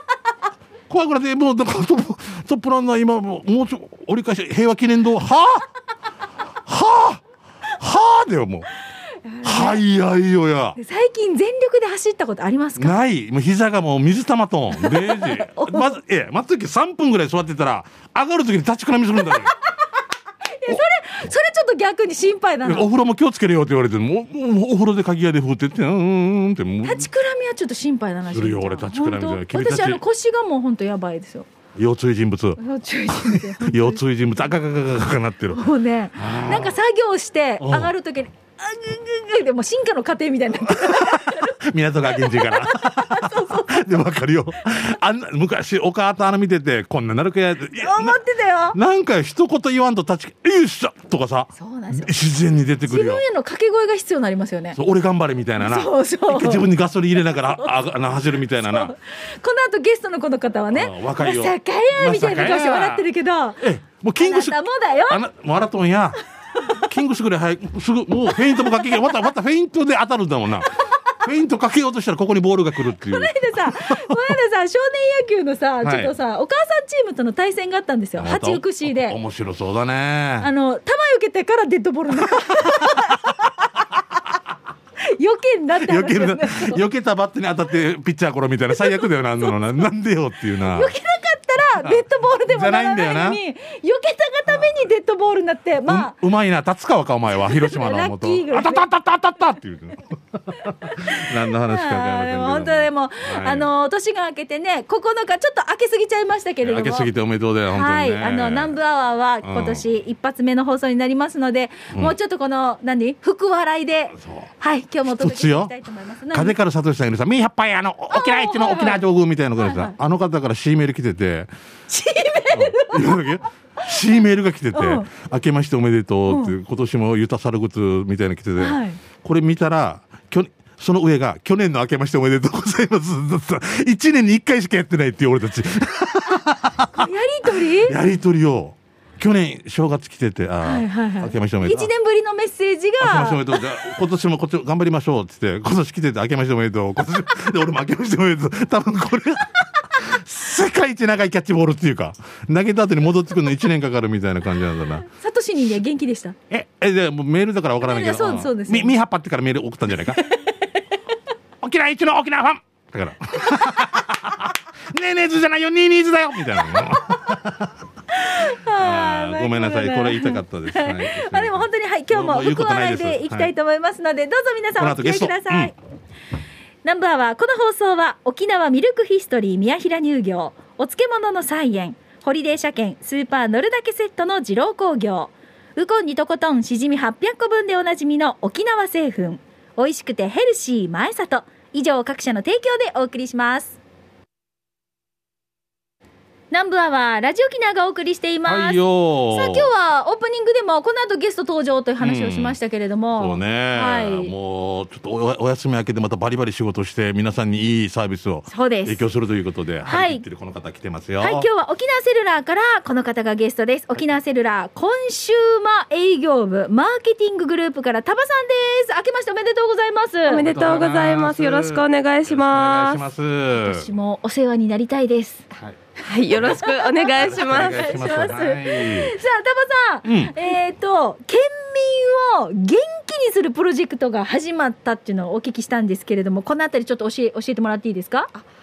?5 泊ぐらでもうだからトップトップランナー今もうもうちょ折り返し平和記念堂、はあはあはあだよもう。早いよや。最近全力で走ったことありますかない。もう膝がもう水玉とん。デージ。まず、ええ、待つ時3分ぐらい座ってたら、上がる時に立ちくらみするんだよ。それちょっと逆に心配なのお風呂も気をつけるよって言われて、もう、もうお風呂で鍵屋で振ってって、うんうんうんって、もう、立ちくらみはちょっと心配だなするよしんちゃん俺立ちくらみじゃない本当君た私ちあの腰がもう本当やばいですよ腰椎人物。要注意してて本当に腰椎人物、あかかかかかなってる。もうね、なんか作業してうん上がるときに、あぐぐぐでもう進化の過程みたい になってる。港川源氏から。で、わかるよ。あんな、昔、お母さんの見てて、こんななるかや、いや思ってたよ。ななんか一言言わんと立ち、よっしゃとかさ、そうなんですよ自然に出てく自る分よ。への掛け声が必要になりますよね。そう俺頑張れみたいなな。そうそう一回自分にガソリン入れながら、あ、あの走るみたいなこなの。後ゲストのこの方はね、あ若いよまさかやみたいな顔して笑ってるけど、あええ、もうキングなス。たもだよ。あなマラト ンや。キングスぐらい早く、すぐ、もうフェイントもかけまた、またフェイントで当たるんだもんな。フェイントかけようとしたらここにボールが来るっていう。で さ、この間さ、少年野球のさ、いちょっとさ、お母さんチームとの対戦があったんですよ。ま た八福市で。面白そうだあね。の、球受けてからデッドボールにな った。余計になって避け るな、余避けたバットに当たってピッチャー転みたいな最悪 だよな、あんなのな。なんでよっていうな。避けなかったらデッドボールでもならじゃなないのいんに避だけたがためにデッドボールになってまあううまいな、立川かお前は、広島のラッ元。キーぐらい当たった当たった当たったっていう。 何の話か分かあーりませんけでどもも本当でも、はいあの年が明けてね9日ちょっと明けすぎちゃいましたけれども開けすぎておめでとうだよ、本当に、はね。い、あの南部アワーは今年一発目の放送になりますので、もうちょっとこの何福笑いでそう、はい、今日もお届けしていきたいと思います。なん風でからさとしさんがさ、ミーハッパイあの、沖縄一の沖縄上宮みたいなのからはいはさい、あの方から C メール来てて。C メール ?C メールが来ててうん、明けましておめでとうっていう、今年もユタサルグツみたいなの来ててはい、これ見たら、きょその上が、去年の明けましておめでとうございます。だったら一年に一回しかやってないっていう俺た ち。やりとりやりとりを、去年正月来てて、あはいはいはあ、い明けましておめで一とう。年ぶりのメッセージ明けましてがおめでとう。じゃあ今年もこっち頑張りましょうって言って、今年来てて明けましておめでとう。今年、で、俺も明けましておめでとう。多分これ、世界一長いキャッチボールっていうか、投げた後に戻ってくるの1年かかるみたいな感じなんだな。サトシにね元気でした。え、え、じゃあもうメールだからわからないけど。いやそうそうですみ、みはっぱってからメール送ったんじゃないか。沖縄一の沖縄ファンだから。ねえねえずじゃないよ、ニーニーズだよみたいな の。あーごめんなさい、これ言いたかったです。はい まあでも本当にはい今日も言う福ことな笑いいですでいきたいと思いますので、どうぞ皆さんお付き合いくだこのさ後いゲ。ナンバーはこの放送は沖縄ミルクヒストリー宮平乳業お漬物の菜園ホリデー車検スーパー乗るだけセットの二郎工業ウコンにとことんしじみ800個分でおなじみの沖縄製粉美味しくてヘルシー前里以上各社の提供でお送りします南部アワーラジオキナがお送りしています、はいよーさあ今日はオープニングでもこの後ゲスト登場という話をしましたけれども、そうね、はいもうちょっとおお休み明けでまたバリバリ仕事して皆さんにいいサービスをそうで提す供するということで、張り切ってるこの方来てますよ。はい、今日は沖縄セルラーからこの方がゲストです。沖縄セルラーコンシューマー営業部マーケティンググループからタバさんです。明けましておめでとうございます。おめでとうございます。よろしくお願いしよろしくお願いましす。ます。私もお世話になりたいです。はいはい、よろしくお願いしおます。願いします。お願いしますさあ、はいタバさん、うんえっ、と、県民を元気にするプロジェクトが始まったっていうのをお聞きしたんですけれども、このあたりちょっと教え、教えてもらっていいですか。